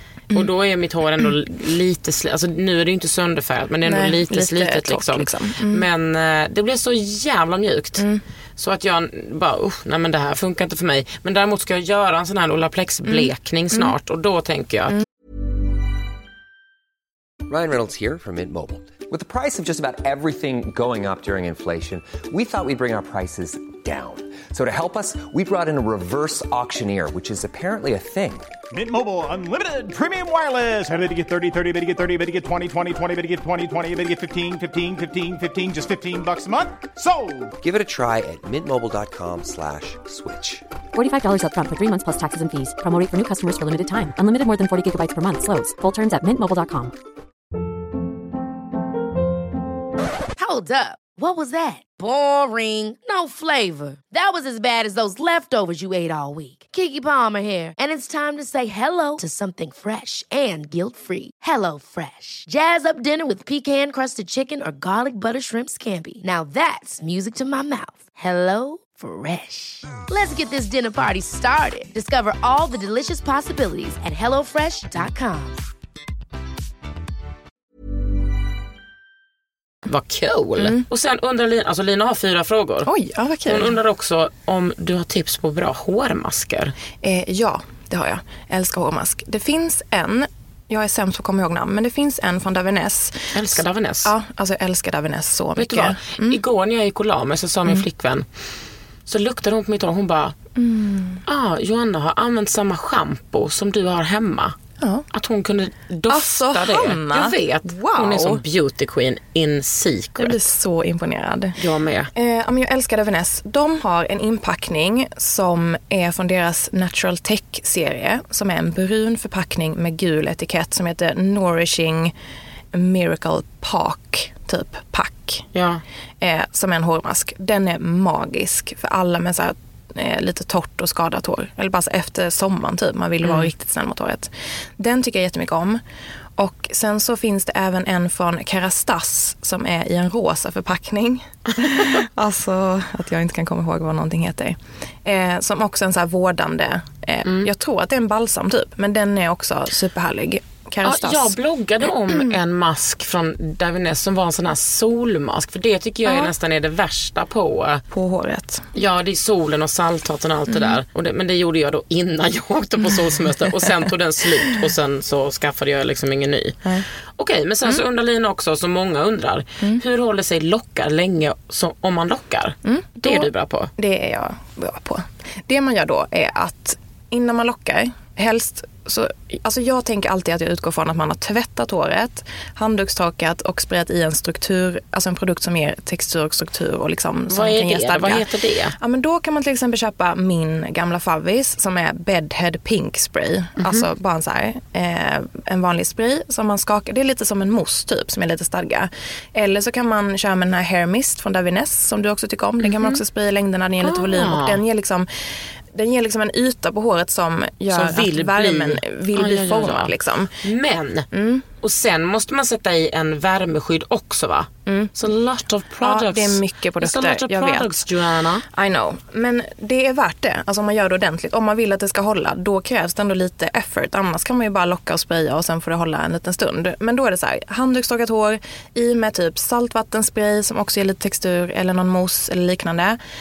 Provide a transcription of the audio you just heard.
och då är mitt hår ändå lite slitet. Alltså nu är det ju inte sönderfärgat men det är ändå Nej, lite, lite slitet liksom. liksom. Men eh, det blev så jävla mjukt. Så att jag bara, usch, nej men det här funkar inte för mig. Men däremot ska jag göra en sån här Olaplex blekning snart och då tänker jag att Ryan Reynolds here from Mint Mobile. With the price of just about everything going up during inflation, we thought we'd bring our prices down. So to help us, we brought in a reverse auctioneer, which is apparently a thing. Mint Mobile unlimited premium wireless. Ready to get 30, 30, bit to get 30, bit to get 20, 20, 20, bit to get 20, 20, bit to get 15, 15, 15, 15 just 15 bucks a month. So, Give it a try at mintmobile.com slash switch. $45 upfront for three months plus taxes and fees. Promo rate for new customers for limited time. Unlimited more than 40 gigabytes per month. Slows. Full terms at mintmobile.com. Hold up. What was that? Boring. No flavor. That was as bad as those leftovers you ate all week. Kiki Palmer here, and it's time to say hello to something fresh and guilt-free. Hello Fresh. Jazz up dinner with pecan-crusted chicken or garlic butter shrimp scampi. Now that's music to my mouth. Hello Fresh. Let's get this dinner party started. Discover all the delicious possibilities at hellofresh.com. vad cool. Och sen undrar Lina, alltså Lina har fyra frågor. Oj, ja vad Hon kul. undrar också om du har tips på bra hårmasker. Eh, ja, det har jag. Jag älskar hårmask. Det finns en, jag är sämst på att komma ihåg namn, men det finns en från Davines. Älskar Davines. Ja, alltså jag älskar Davines så Vet mycket. du vad? Igår när jag gick och la mig så sa min flickvän, så luktade hon på mitt hår hon bara, ah, Johanna har använt samma schampo som du har hemma. Ja. Att hon kunde dofta Alltså, det. Hanna. Jag vet. Wow. Hon är som beauty queen in Jag secret. blir så imponerad. Jag med. Eh, jag älskar Davines. De har en inpackning som är från deras Natural Tech-serie. Som är en brun förpackning med gul etikett som heter Nourishing Miracle Park, typ pack. Ja. Eh, som är en hårmask. Den är magisk för alla med så här, eh, lite torrt och skadat hår. Eller bara efter sommaren typ, man vill vara riktigt snäll mot håret. Den tycker jag jättemycket om. Och sen så finns det även en från Kerastas som är i en rosa förpackning. alltså att jag inte kan komma ihåg vad någonting heter. Eh, som också är en så här vårdande, eh, jag tror att det är en balsam typ, men den är också superhärlig. Ja, Kerastas. jag bloggade om en mask från Davines som var en sån här solmask. För det tycker jag är nästan är det värsta på på håret. Ja, det är solen och saltvatten och allt det där. Och det, men det gjorde jag då innan jag åkte på solsemester och sen tog den slut och sen så skaffade jag liksom ingen ny. Okej, men sen så undrar Lina också, som många undrar, hur håller sig lockar länge så, om man lockar? Det är Då- du bra på. Det är jag bra på. Det man gör då är att innan man lockar, helst så, alltså jag tänker alltid att jag utgår från att man har tvättat håret, handdukstorkat och sprayat i en struktur, alltså en produkt som ger textur och struktur och liksom som Vad är kan ge det? stadga. Vad heter det? Ja men då kan man till exempel köpa min gamla favvis som är Bedhead Pink Spray. Mhm. Alltså bara en så här, eh, en vanlig spray som man skakar. Det är lite som en mousse typ som är lite stadga. Eller så kan man köra med den här Hair Mist från Davines som du också tycker om. Den kan man också spraya i längderna, den ger lite Mhm. Ah. volym och den ger liksom den ger liksom en yta på håret som gör Som vill att värmen bli- vill bli formad. Liksom. Men, och sen måste man sätta i en värmeskydd också va? Så lot of products. Ja, det är mycket produkter, It's a lot of jag vet. products Joanna. I know. Men det är värt det. Alltså om man gör det ordentligt. Om man vill att det ska hålla, då krävs det ändå lite effort. Annars kan man ju bara locka och spraya och sen får det hålla en liten stund. Men då är det så här, handdukstorkat hår, i med typ saltvattenspray som också ger lite textur eller någon mousse eller liknande.